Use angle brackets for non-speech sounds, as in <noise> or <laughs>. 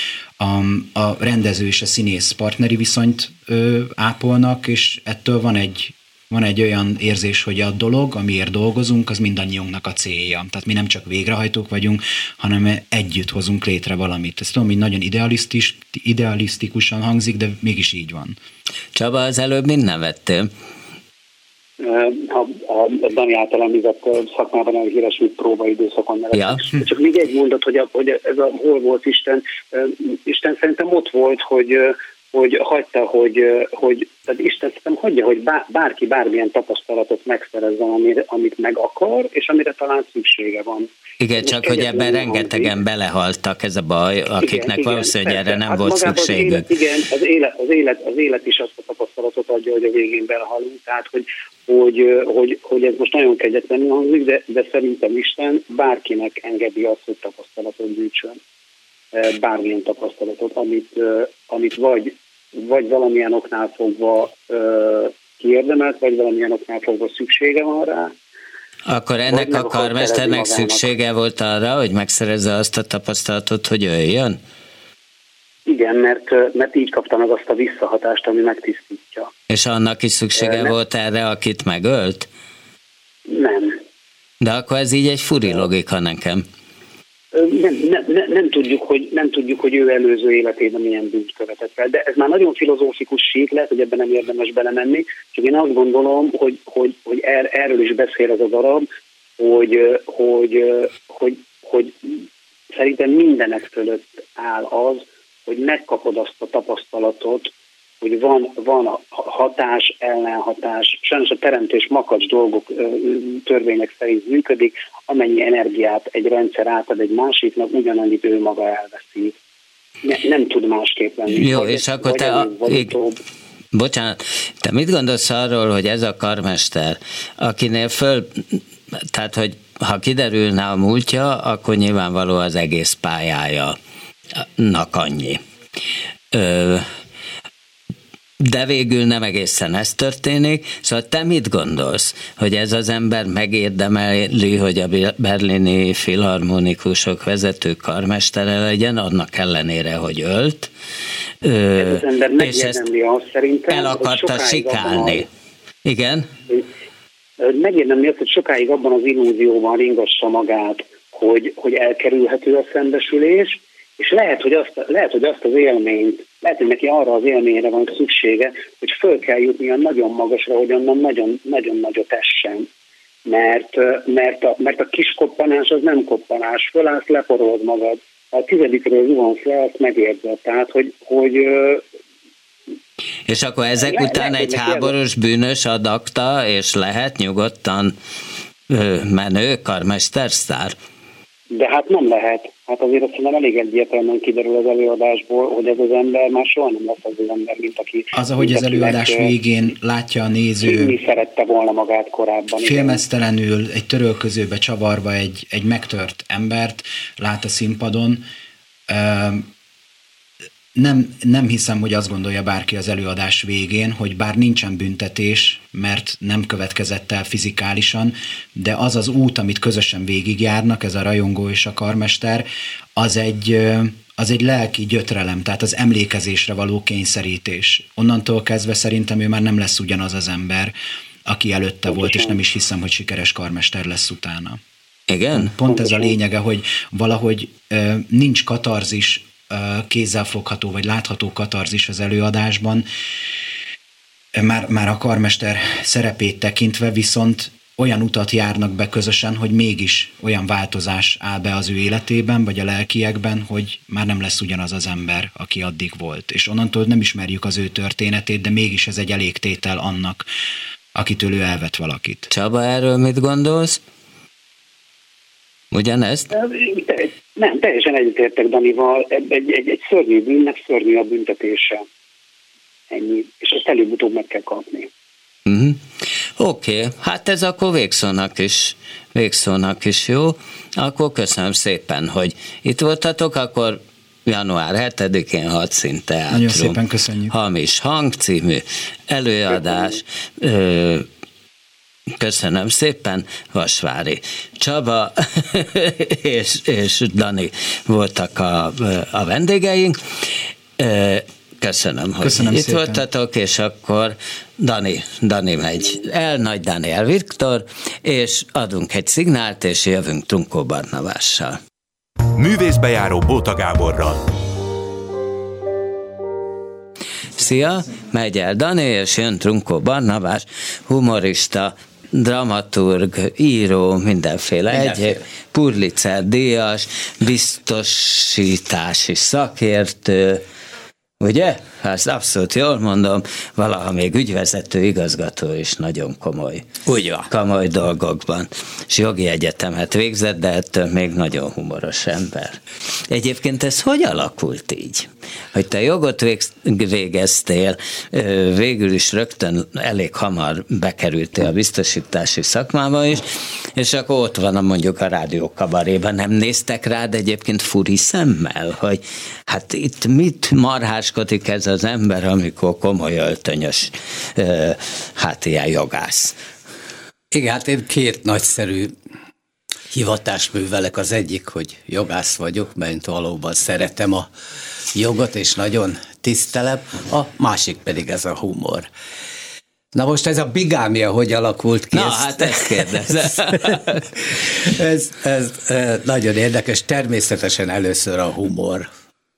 a, a rendező és a színész partneri viszonyt ö, ápolnak, és ettől van egy van egy olyan érzés, hogy a dolog, amiért dolgozunk, az mindannyiunknak a célja. Tehát mi nem csak végrehajtók vagyunk, hanem együtt hozunk létre valamit. Ezt tudom, hogy nagyon idealisztis, idealisztikusan hangzik, de mégis így van. Csaba, az előbb mind nevettél a, a, a Dani által említett szakmában a híres, mint próbaidőszakon nevetek. Ja. <laughs> Csak még egy mondat, hogy, a, hogy ez a hol volt Isten. Isten szerintem ott volt, hogy hogy hagyta, hogy, hogy tehát Isten szerintem hagyja, hogy bárki bármilyen tapasztalatot megszerezzen, amit, amit meg akar, és amire talán szüksége van. Igen, csak hogy ebben rengetegen hangzik. belehaltak, ez a baj, akiknek igen, valószínűleg erre nem hát volt szükségük. Az élet, igen, az élet, az, élet, az élet is azt a tapasztalatot adja, hogy a végén belehalunk, tehát hogy, hogy, hogy, hogy ez most nagyon kegyetlenül hangzik, de, de szerintem Isten bárkinek engedi azt, hogy tapasztalatot gyűjtsön. Bármilyen tapasztalatot, amit, amit vagy, vagy valamilyen oknál fogva kiérdemelt, vagy valamilyen oknál fogva szüksége van rá, akkor ennek a karmesternek szüksége volt arra, hogy megszerezze azt a tapasztalatot, hogy jöjjön? Igen, mert, mert így kapta meg azt a visszahatást, ami megtisztítja. És annak is szüksége ne, volt erre, akit megölt? Nem. De akkor ez így egy furi logika nekem. Nem, nem, nem, nem, tudjuk, hogy, nem tudjuk, hogy ő előző életében milyen bűnt követett fel, de ez már nagyon filozófikus sík, lehet, hogy ebben nem érdemes belemenni, csak én azt gondolom, hogy, hogy, hogy er, erről is beszél ez a darab, hogy, hogy, hogy, hogy szerintem mindenek fölött áll az, hogy megkapod azt a tapasztalatot, hogy van, van a hatás, ellenhatás, sajnos a teremtés makacs dolgok törvények szerint működik, amennyi energiát egy rendszer átad egy másiknak, ugyanannyit ő maga elveszi. Ne, nem tud másképp lenni. Jó, és akkor te... A, Bocsánat, te mit gondolsz arról, hogy ez a karmester, akinél föl, tehát hogy ha kiderülne a múltja, akkor nyilvánvaló az egész pályája nak annyi. Ö, de végül nem egészen ez történik. Szóval te mit gondolsz, hogy ez az ember megérdemeli, hogy a berlini filharmonikusok vezető karmestere legyen, annak ellenére, hogy ölt? Ez az ember és ezt azt szerintem, el akarta sikálni. Igen? Megérdemli azt, hogy sokáig abban az illúzióban ringassa magát, hogy, hogy elkerülhető a szembesülés, és lehet hogy, azt, lehet, hogy azt az élményt, lehet, hogy neki arra az élményre van szüksége, hogy föl kell jutnia nagyon magasra, hogy onnan nagyon, nagyon nagyot essen. Mert, mert, a, mert a kis koppanás az nem koppanás, fölállsz, leporolod magad. A tizedikről zuhansz le, azt megérzed. Tehát, hogy, hogy és akkor ezek le, után egy háborús bűnös adakta, és lehet nyugodtan menő karmestersztár? De hát nem lehet. Hát azért azt nem elég egyértelműen kiderül az előadásból, hogy ez az ember már soha nem lesz az az ember, mint aki... Az, ahogy az előadás végén látja a néző... Mi szerette volna magát korábban. Filmesztelenül, egy törölközőbe csavarva egy, egy megtört embert lát a színpadon, nem, nem hiszem, hogy azt gondolja bárki az előadás végén, hogy bár nincsen büntetés, mert nem következett el fizikálisan, de az az út, amit közösen végigjárnak, ez a rajongó és a karmester, az egy, az egy lelki gyötrelem, tehát az emlékezésre való kényszerítés. Onnantól kezdve szerintem ő már nem lesz ugyanaz az ember, aki előtte Pontosan. volt, és nem is hiszem, hogy sikeres karmester lesz utána. Igen? Pont ez a lényege, hogy valahogy nincs katarzis kézzelfogható vagy látható katarzis az előadásban, már, már a karmester szerepét tekintve, viszont olyan utat járnak be közösen, hogy mégis olyan változás áll be az ő életében, vagy a lelkiekben, hogy már nem lesz ugyanaz az ember, aki addig volt. És onnantól nem ismerjük az ő történetét, de mégis ez egy elégtétel annak, akitől ő elvet valakit. Csaba, erről mit gondolsz? Ugyanezt? Nem, teljesen egyetértek Danival. Egy, egy, egy, szörnyű bűnnek szörnyű a büntetése. Ennyi. És ezt előbb-utóbb meg kell kapni. Uh-huh. Oké, okay. hát ez akkor végszónak is, végszónak is jó. Akkor köszönöm szépen, hogy itt voltatok, akkor január 7-én hadszínteátrum. Nagyon szépen köszönjük. Hamis hang című előadás. Ö, Köszönöm szépen, Vasvári Csaba <laughs> és, és Dani voltak a, a vendégeink. Köszönöm, hogy Köszönöm itt szépen. voltatok, és akkor Dani, Dani megy el, Nagy Daniel Viktor, és adunk egy szignált, és jövünk Trunkó Barnavással. Művészbejáró Bóta Gáborral. Szia, megy el Dani, és jön Trunkó Barnabás, humorista, dramaturg, író, mindenféle, mindenféle. egyéb, Purlicer díjas, biztosítási szakértő, Ugye? Hát abszolút jól mondom, valaha még ügyvezető igazgató is nagyon komoly. Úgy van. Komoly dolgokban. És jogi egyetemet végzett, de ettől még nagyon humoros ember. Egyébként ez hogy alakult így? Hogy te jogot végeztél, végül is rögtön elég hamar bekerültél a biztosítási szakmába is, és akkor ott van a mondjuk a rádiókabarében. Nem néztek rád egyébként furi szemmel, hogy hát itt mit marháskodik ez az ember, amikor komoly öltönyös, hát ilyen jogász. Igen, hát én két nagyszerű hivatást művelek. Az egyik, hogy jogász vagyok, mert valóban szeretem a jogot, és nagyon tisztelem. A másik pedig ez a humor. Na most ez a bigámia hogy alakult ki? Na, ezt, hát ezt kérdezem. <laughs> ez, ez, ez nagyon érdekes. Természetesen először a humor